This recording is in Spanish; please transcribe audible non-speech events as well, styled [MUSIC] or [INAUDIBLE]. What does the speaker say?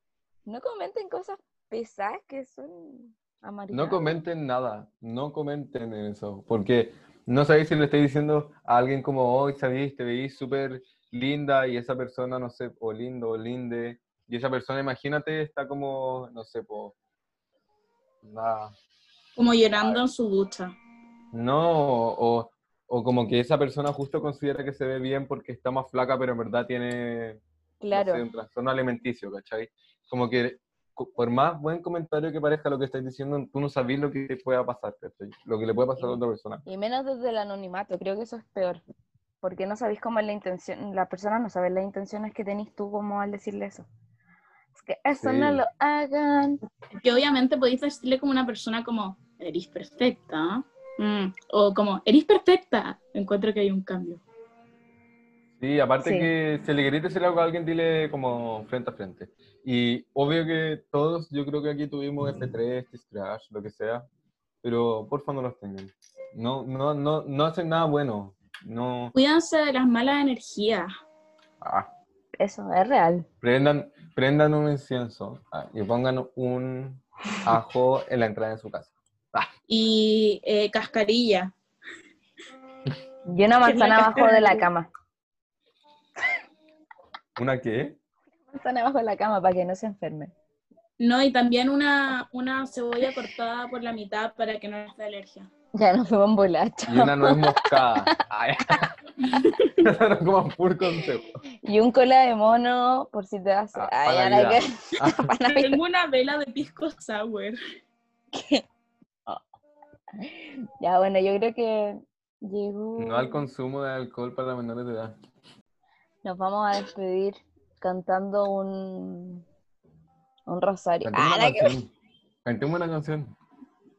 no comenten cosas pesadas que son amarillas. No comenten nada, no comenten eso, porque no sabéis si le estoy diciendo a alguien como hoy, sabéis, te veís súper linda y esa persona, no sé, o lindo, o linde, y esa persona, imagínate, está como, no sé, po, nada, Como llorando en su ducha. no, o, o como que esa persona justo considera que se ve bien porque está más flaca, pero en verdad tiene no Claro. sé, un trastorno alimenticio, ¿cachai? Como que cu- por más buen comentario que parezca lo que estáis diciendo, tú no sabés lo que te pueda pasar, ¿cachai? Lo que le puede pasar a otra persona. Y menos desde el anonimato, creo que eso es peor. Porque no sabéis cómo es la intención, la persona no sabe las intenciones que tenéis tú como al decirle eso. Es que eso no Sí. lo hagan. que obviamente podéis decirle como una persona como, eres perfecta, mm, o como, eres perfecta, encuentro que hay un cambio. Sí, aparte Sí. que si le querés decir algo a alguien, dile como frente a frente. Y obvio que todos, yo creo que aquí tuvimos Mm. F3, Discrash, lo que sea, pero porfa no los tengan. No, no, no, no hacen nada bueno. No, Cuídense de las malas energías. ah, Eso es real. prendan, prendan un incienso ah, y pongan un ajo en la entrada de su casa. Y eh, cascarilla. Y una manzana abajo de la cama. ¿Una qué? Manzana abajo de la cama para que no se enferme. No, y también una, una cebolla cortada por la mitad para que no les dé alergia. Ya nos fuimos en volar, Y chao. una nuez moscada. Ay, [LAUGHS] eso no como [LAUGHS] pur consejo. [LAUGHS] Y un cola de mono por si te hace. Ah, Ay, para ahora que. Navidad. Ah, para Navidad. Tengo una vela de pisco sour. [LAUGHS] Ya, bueno, yo creo que llegó. no al consumo de alcohol para menores de edad. Nos vamos a despedir cantando un. Un rosario. Cantemos Ah, una la que- canción. Cantemos una canción.